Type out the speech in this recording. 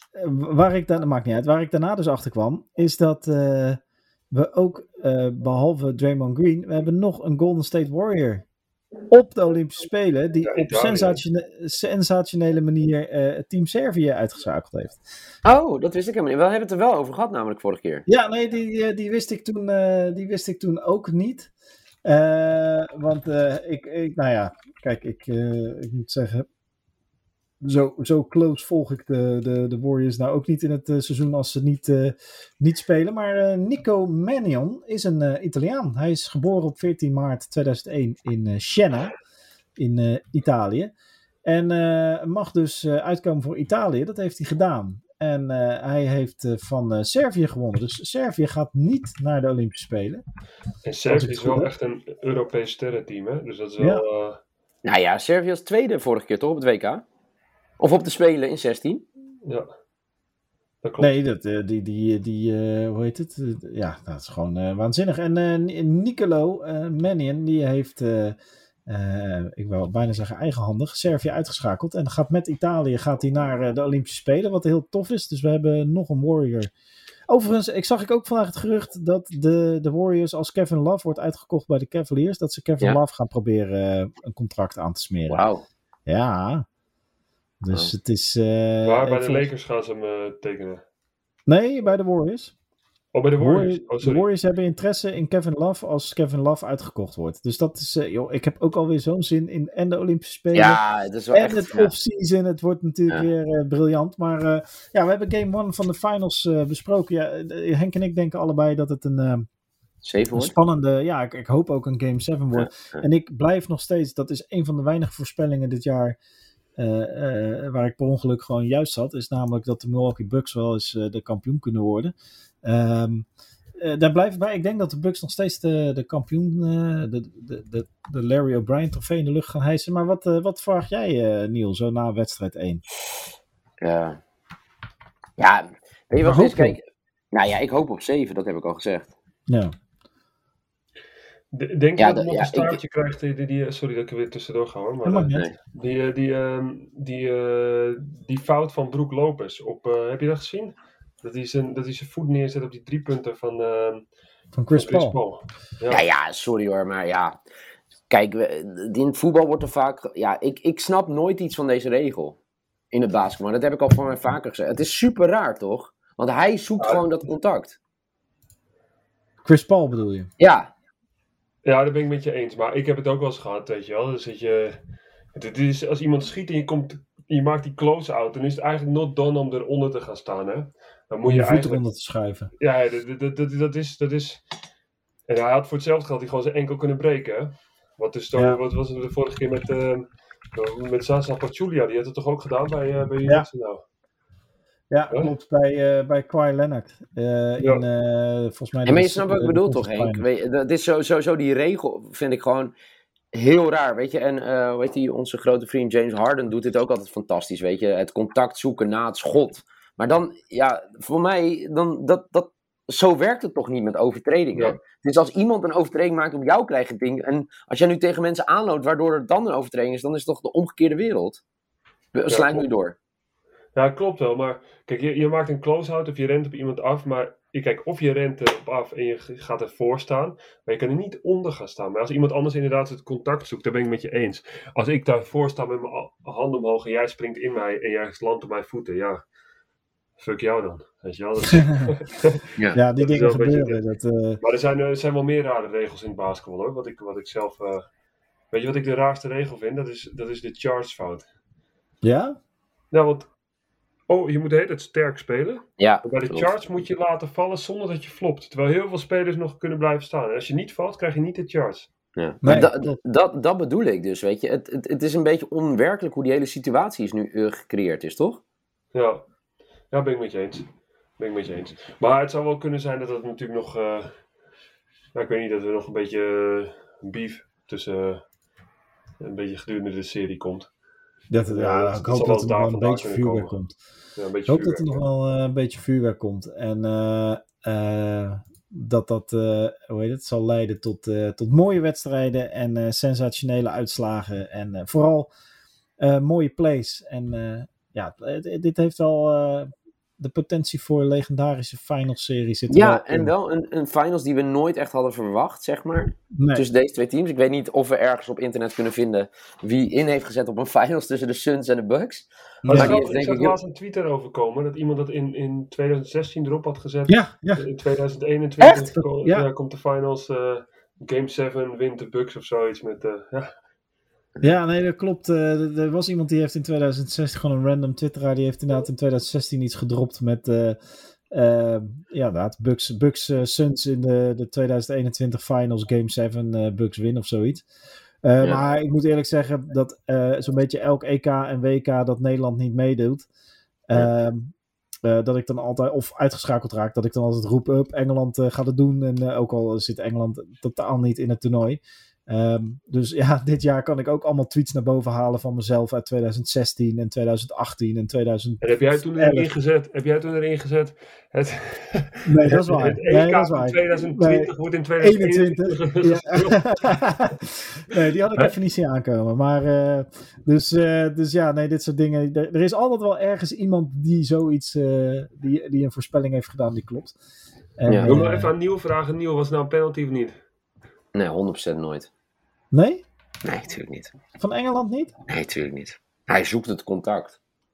waar ik dan, dat maakt niet uit, waar ik daarna dus achter kwam, is dat uh, we ook, uh, behalve Draymond Green, we hebben nog een Golden State Warrior op de Olympische Spelen, die Ja, op sensatione- sensationele manier eh, het Team Servië uitgeschakeld heeft. Oh, dat wist ik helemaal niet. We hebben het er wel over gehad, namelijk vorige keer. Ja, nee, die, eh, die, wist, ik toen, eh, die wist ik toen ook niet. Eh, want eh, ik, ik, nou ja, kijk, ik, eh, ik moet zeggen, zo, zo close volg ik de, de, de Warriors nou ook niet in het eh, seizoen als ze niet, eh, niet spelen. Maar eh, Nico Mannion is een eh, Italiaan. Hij is geboren op 14 maart 2001 in eh, Siena, in eh, Italië. En eh, mag dus eh, uitkomen voor Italië. Dat heeft hij gedaan. En eh, hij heeft eh, van eh, Servië gewonnen. Dus Servië gaat niet naar de Olympische Spelen. En Servië is wel heb. echt een Europees sterrenteam, hè? Dus dat is wel... Ja. eh, Nou ja, Servië was tweede vorige keer toch op het WK? Of op de Spelen in 16? ja. Dat klopt. Nee, dat, eh, die, die, die eh, hoe heet het? Eh, ja, dat is gewoon eh, waanzinnig. En eh, Ni- Nicolo eh Mannion, die heeft, eh, eh, ik wil bijna zeggen eigenhandig, Servië uitgeschakeld. En gaat met Italië gaat hij naar eh, de Olympische Spelen, wat heel tof is. Dus we hebben nog een Warrior. Overigens, ik zag ik ook vandaag het gerucht dat de, de Warriors, als Kevin Love wordt uitgekocht bij de Cavaliers, dat ze Kevin Ja. Love gaan proberen eh, een contract aan te smeren. Wauw. Ja. Dus het is... eh, Waar bij de vond- Lakers gaan ze hem eh, tekenen? Nee, bij de Warriors. Oh, bij de Warriors. Warriors, Oh, de. Warriors hebben interesse in Kevin Love als Kevin Love uitgekocht wordt. Dus dat is, eh, joh, ik heb ook alweer zo'n zin in en de Olympische Spelen. Ja, het is wel en echt... het ja. off-season, het wordt natuurlijk Ja. weer eh, briljant. Maar eh, ja, we hebben game one van de finals besproken. Ja, Henk en ik denken allebei dat het een, eh, Zeven hoor. spannende, ja, ik, ik hoop ook een game 7 wordt. Ja, ja. En ik blijf nog steeds, dat is een van de weinige voorspellingen dit jaar. Eh, eh, waar ik per ongeluk gewoon juist zat, is namelijk dat de Milwaukee Bucks wel eens eh, de kampioen kunnen worden. Ehm, eh, daar blijf ik bij. Ik denk dat de Bucks nog steeds de, de kampioen, de, de, de, Larry O'Brien trofee in de lucht gaan hijsen. Maar wat, wat vraag jij, Niel, zo na wedstrijd 1? Ja. Ja, weet je wat is? Kijk, nou ja, ik hoop op zeven, dat heb ik al gezegd. Ja. Denk je Ja, dat dat- hij nog ja, een ik- staartje krijgt? Die, die, die- sorry dat ik er weer tussendoor ga hoor. Maar, eh, die, eh, die, ehm, die, eh, die fout van Broek Lopez. Op, eh, heb je dat gezien? Dat hij, zijn, dat hij zijn voet neerzet op die drie punten van, ehm, Van Chris, van Chris Paul. Paul. Ja. Ja, ja, sorry hoor, maar ja. Kijk, we- in het voetbal wordt er vaak. Ja, ik, ik snap nooit iets van deze regel. In het basketbal. Dat heb ik al voor mij vaker gezegd. Het is super raar, toch? Want hij zoekt Ja. gewoon dat contact. Chris Paul bedoel je? Ja, Ja, dat ben ik met je eens. Maar ik heb het ook wel eens gehad, weet je wel. Dus dat je, het is, als iemand schiet en je, komt, je maakt die close-out, dan is het eigenlijk not done om eronder te gaan staan. Hè? Dan moet Om je, je voet eigenlijk... eronder te schuiven. Ja, dat, dat, dat, dat is, dat is... En hij had voor hetzelfde geld die gewoon zijn enkel kunnen breken. hè. Wat, is dan, Ja. wat was het de vorige keer met, eh met Sasa Pachulia? Die had het toch ook gedaan bij, eh bij Ja. Nou? Ja, Ja. klopt. Bij, eh bij Kawhi Leonard. Eh, in, eh, volgens mij... en maar je snapt wat ik bedoel toch, Henk? conference Weet je, dat is zo, sowieso die regel, vind ik gewoon heel raar, weet je. En eh weet je, onze grote vriend James Harden doet dit ook altijd fantastisch, weet je. Het contact zoeken na het schot. Maar dan, ja, voor mij, dan, dat, dat, zo werkt het toch niet met overtredingen. Ja. Dus als iemand een overtreding maakt op jou, krijg je het ding. En als jij nu tegen mensen aanloopt, waardoor het dan een overtreding is, dan is het toch de omgekeerde wereld. We- ik nu door. Ja, klopt wel. Maar kijk, je, je maakt een close-out of je rent op iemand af. Maar je, kijk, of je rent erop af en je gaat ervoor staan. Maar je kan er niet onder gaan staan. Maar als iemand anders inderdaad het contact zoekt, daar ben ik met je eens. Als ik daarvoor sta met mijn a- hand omhoog en jij springt in mij en jij landt op mijn voeten. Ja, fuck jou dan. Weet je wel? Dat is- Ja, die dingen beetje gebeuren. Dat, eh, Maar er zijn, er zijn wel meer rare regels in het basketbal hoor. Wat ik, wat ik zelf. eh, weet je wat ik de raarste regel vind? Dat is, dat is de charge fout. ja? Nou, want. Oh, je moet de hele tijd sterk spelen. Ja, Maar bij de klopt. charge moet je laten vallen zonder dat je flopt. Terwijl heel veel spelers nog kunnen blijven staan. En als je niet valt, krijg je niet de charge. Ja. Nee, Maar da- klopt. dat, dat bedoel ik dus, weet je. Het, het, het is een beetje onwerkelijk hoe die hele situatie is nu eh, gecreëerd is, toch? Ja. ja, ben ik met je eens. Ben ik met je eens. Maar het zou wel kunnen zijn dat het natuurlijk nog. eh, nou, ik weet niet, dat er nog een beetje eh, beef tussen. een beetje gedurende de serie komt. Dat, ja, ik hoop dat er nog wel een beetje vuurwerk komt. Ja, een beetje ik hoop dat er nog wel een beetje vuurwerk komt. En dat dat, hoe heet het, zal leiden tot, tot mooie wedstrijden en sensationele uitslagen. En vooral mooie plays. En ja, dit heeft al de potentie voor legendarische finals-serie zit Ja, en wel een, een finals die we nooit echt hadden verwacht, zeg maar. Tussen deze twee teams. Ik weet niet of we ergens op internet kunnen vinden wie in heeft gezet op een finals tussen de Suns en de Bucks. Maar ja. ik zag laatst een tweet erover komen dat iemand dat in, in 2016 erop had gezet. Ja, ja. In 2021 ja. komt de finals, uh, Game 7 wint de Bucks of zoiets met... Uh, ja. Ja, nee, dat klopt. Uh, er was iemand die heeft in 2016 gewoon een random twitteraar, die heeft inderdaad in 2016 iets gedropt met, uh, uh, ja, inderdaad, Bucks, Bucks Suns in de, de 2021 Finals Game 7 Bucks win of zoiets. Maar ik moet eerlijk zeggen dat zo'n beetje elk EK en WK dat Nederland niet meedoet, ehm, dat ik dan altijd, of uitgeschakeld raak, dat ik dan altijd roep up, Engeland gaat het doen. En ook al zit Engeland totaal niet in het toernooi. Ehm, dus ja, dit jaar kan ik ook allemaal tweets naar boven halen van mezelf uit 2016 en 2018 en 2000. En heb jij toen erin gezet? Heb jij toen erin gezet? Het, nee, dat is waar. Het EK nee, dat is waar. 2020 wordt in 2021. nee, die had ik even niet zien aankomen. Maar uh, dus, uh, dus ja, nee, dit soort dingen. Er is altijd wel ergens iemand die zoiets, uh, die, die een voorspelling heeft gedaan die klopt. En, ja. Doe maar even aan Nieuw vragen. Nieuw, was het nou een penalty of niet? Nee, 100% nooit. Nee? Nee, natuurlijk niet. Van Engeland niet? Nee, natuurlijk niet. Hij zoekt het contact.